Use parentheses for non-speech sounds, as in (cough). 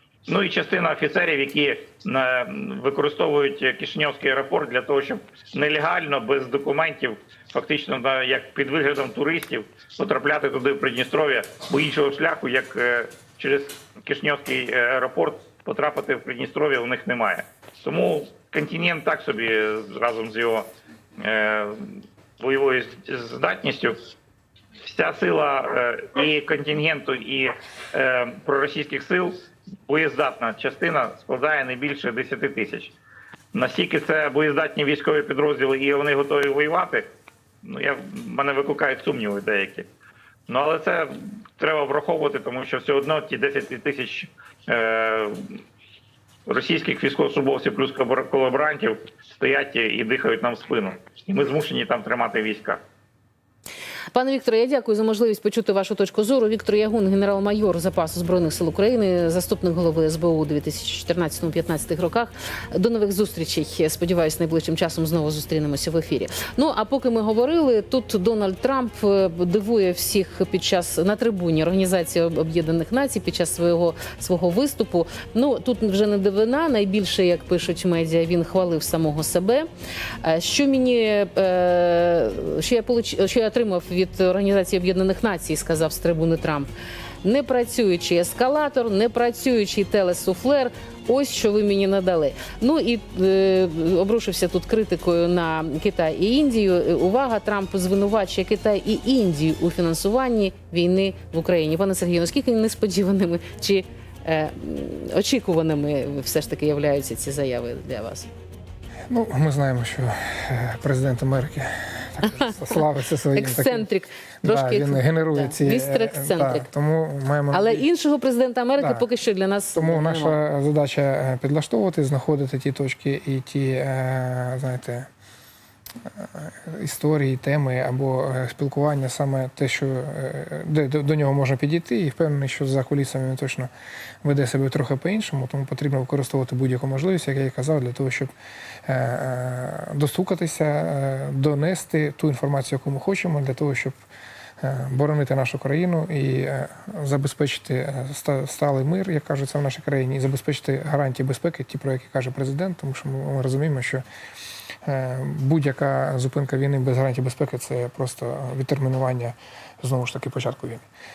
Ну і частина офіцерів, які е, використовують Кишиньовський аеропорт для того, щоб нелегально, без документів, фактично як під виглядом туристів, потрапляти туди в Придністров'я, бо іншого шляху, як е, через Кишиньовський е, аеропорт потрапити в Придністров'я у них немає. Тому континент так собі разом з його бойовою здатністю. Вся сила і контингенту, і проросійських сил боєздатна частина складає не більше 10 тисяч. Наскільки це боєздатні військові підрозділи і вони готові воювати, ну я мене викликають сумніви деякі. Ну але це треба враховувати, тому що все одно ті 10 тисяч е, російських військовослужбовців плюс колаборантів стоять і дихають нам в спину. І ми змушені там тримати війська. Пане Вікторе, я дякую за можливість почути вашу точку зору. Віктор Ягун, генерал-майор запасу збройних сил України, заступник голови СБУ у 2014-2015 роках. До нових зустрічей. Сподіваюсь, найближчим часом знову зустрінемося в ефірі. Ну а поки ми говорили, тут Дональд Трамп е, дивує всіх під час на трибуні Організації Об'єднаних Націй під час свого свого виступу. Ну тут вже не дивина. Найбільше, як пишуть медіа, він хвалив самого себе. Е, Що мені е, що я получ... що я отримав від Організації Об'єднаних Націй, сказав з трибуни Трамп. Не працюючий ескалатор, не працюючий телесуфлер. Ось що ви мені надали. Ну і е, обрушився тут критикою на Китай і Індію. Е, Увага, Трамп звинувачує Китай і Індію у фінансуванні війни в Україні. Пане Сергію, наскільки несподіваними чи е, очікуваними все ж таки являються ці заяви для вас? Ну, ми знаємо, що е, президент Америки також (laughs) славиться своїм таким. Ексцентрик. Да, Трошки він генерує да, ці містер е, да, тому маємо Але іншого президента Америки Да. поки що для нас тому немає. наша задача е, підлаштовувати, знаходити ті точки і ті, е, знаєте, е, історії, теми або е, спілкування, саме те, що е, де до, нього можна підійти, і впевнений, що за кулісами він точно веде себе трохи по-іншому, тому потрібно використовувати будь-яку можливість, як я і казав, для того, щоб е, достукатися, донести ту інформацію, яку ми хочемо, для того, щоб боронити нашу країну і е, забезпечити е, сталий мир, як кажеться в нашій країні, і забезпечити гарантії безпеки, ті, про які каже президент, тому що ми розуміємо, що е, будь-яка зупинка війни без гарантій безпеки це просто відтермінування знову ж таки початку війни.